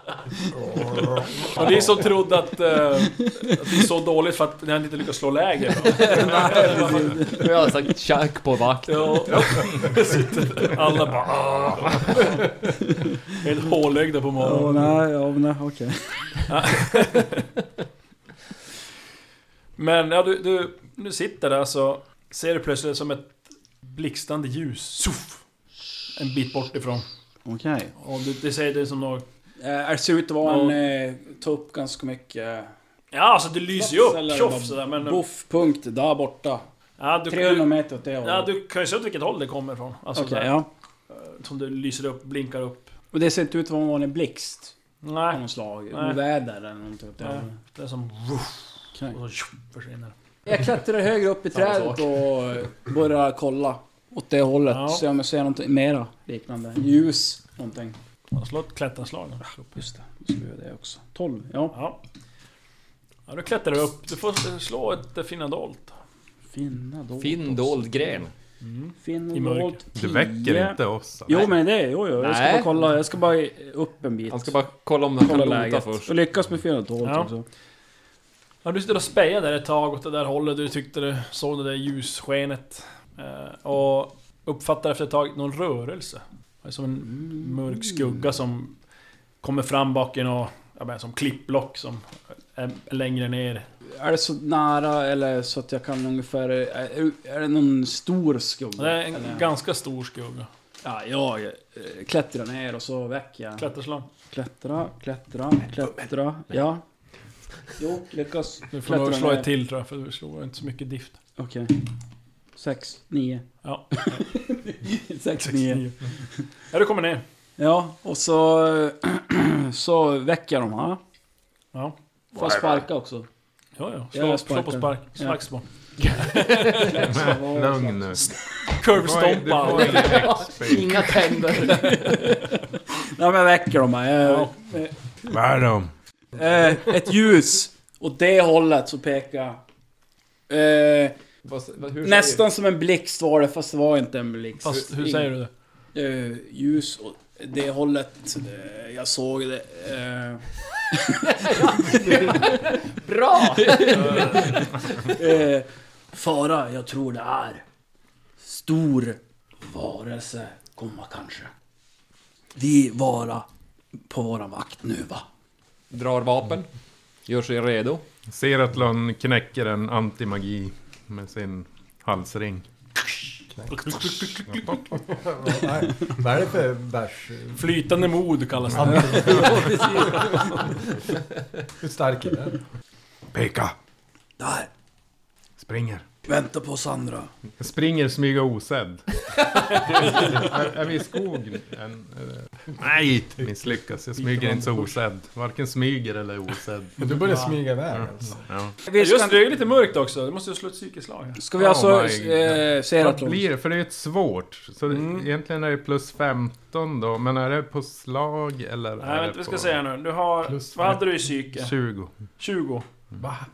Och ni som trodde att, eh, att det är så dåligt för att ni hade inte lyckats slå läger. Jag har sagt tjack på vakt. Ja. Sitter alla bara... "Ah." Helt hålögda på Ja, morgonen. nej, ja, nej, okej. Men ja, du, du, du sitter där så ser du plötsligt som ett blixtrande ljus. Suff! En bit bort ifrån. Okej. Och du, det säger det som något... Eh, Det ser ut att vara en... eh, Ta upp ganska mycket... Ja, alltså det lyser ju Eller upp! bara Tjoff sådär men... eh, Boffpunkt där borta. Ja, du, 300 du, meter åt det ja, hållet. du kan ju se åt vilket håll det kommer ifrån. Alltså Okej, där, ja. Som du lyser upp, blinkar upp. Och det ser inte ut att vara en vanlig blixt. Av Nej, något slag. Nej. Oväder eller något åt det Nej. hållet. det är som... Okej. Och så tjoff, försvinner. Jag klättrar högre upp i Samma trädet sak. och börjar kolla åt det hållet. Ja. Se om jag ser någonting mera liknande. Ljus, någonting. Man slår ett klätterslag. Just det, då ska vi göra det också. 12, ja. Ja. Ja, du klättrar upp. Du får slå ett eh, finna dolt. Finna dolt. Fin dold gren. Finna I mörker. dolt. Du väcker 10. inte oss. Jo men det, jo, jo. Jag ska Nej. bara kolla, jag ska bara upp en bit. Han ska bara kolla om den kan kolla låta läget. först. Och lyckas med 412 Ja. också. Ja, du sitter och spejar där ett tag åt det där hållet. Du tyckte du såg det där ljusskenet. Eh, och uppfattar efter ett tag någon rörelse. Det är som en Mm. mörk skugga som kommer fram bak i något... Jag menar, som klippblock som är längre ner. Är det så nära eller så att jag kan ungefär... Är, är det någon stor Och skugga? Det är en eller? ganska stor skugga. Ja, jag eh, klättrar ner och så väcker jag. Klätterslag. Klättra, klättra, klättra. Ja. Jo, lyckas. Du får nog Klättra slå ner. ett till tror jag, för du slog inte så mycket dift. Okej. Sex, nio. Ja. Sex, nio. Ja, du kommer ner. Ja, och så... eh, så väcker jag dem här. Ja. Får jag sparka också? Ja, ja. Ja, Slå, jag slå på sparkar. spark. Ja. Slagsmål. Men, lugn nu. Du Curve-stompa. får ju XP. Inga tänder. Nej, men jag väcker dem här. Jag, Ja. Vad är de? Eh, ett ljus åt det hållet så pekar jag. Eh, Fast, vad- hur säger nästan som en blixt var det, fast det var inte en blixt. Fast hur säger du det? Eh, ljus åt det hållet. Eh, jag såg det. Eh, du? Bra! eh, fara, jag tror det är. Stor varelse komma kanske. Vi vara på våran vakt nu va? Drar vapen. Gör sig redo. Ser att Lönn knäcker en antimagi med sin halsring. Nej, Vad är det för bärs? Flytande mod kallas det. Hur stark är den? Peka! Där, Springer. vänta på Sandra. Jag springer smyga osedd. är, är vi i skogen? eh, än, eller? Nej! Misslyckas. Jag smyger inte så osedd. Varken smyger eller osedd. Du börjar smyga iväg alltså. Ja. Vi ska, Just det, det är ju lite mörkt också. Du måste ju slå ett psykiskt slag. här. ska vi Oh alltså... my eh, säga att Vad blir det? För det är ju ett svårt. Så det, egentligen är det plus 15 då. Men är det på slag eller? Nej, är vänta, det vi på ska se här nu. Du har... Plus Vad hade du i psyke? 20. 20.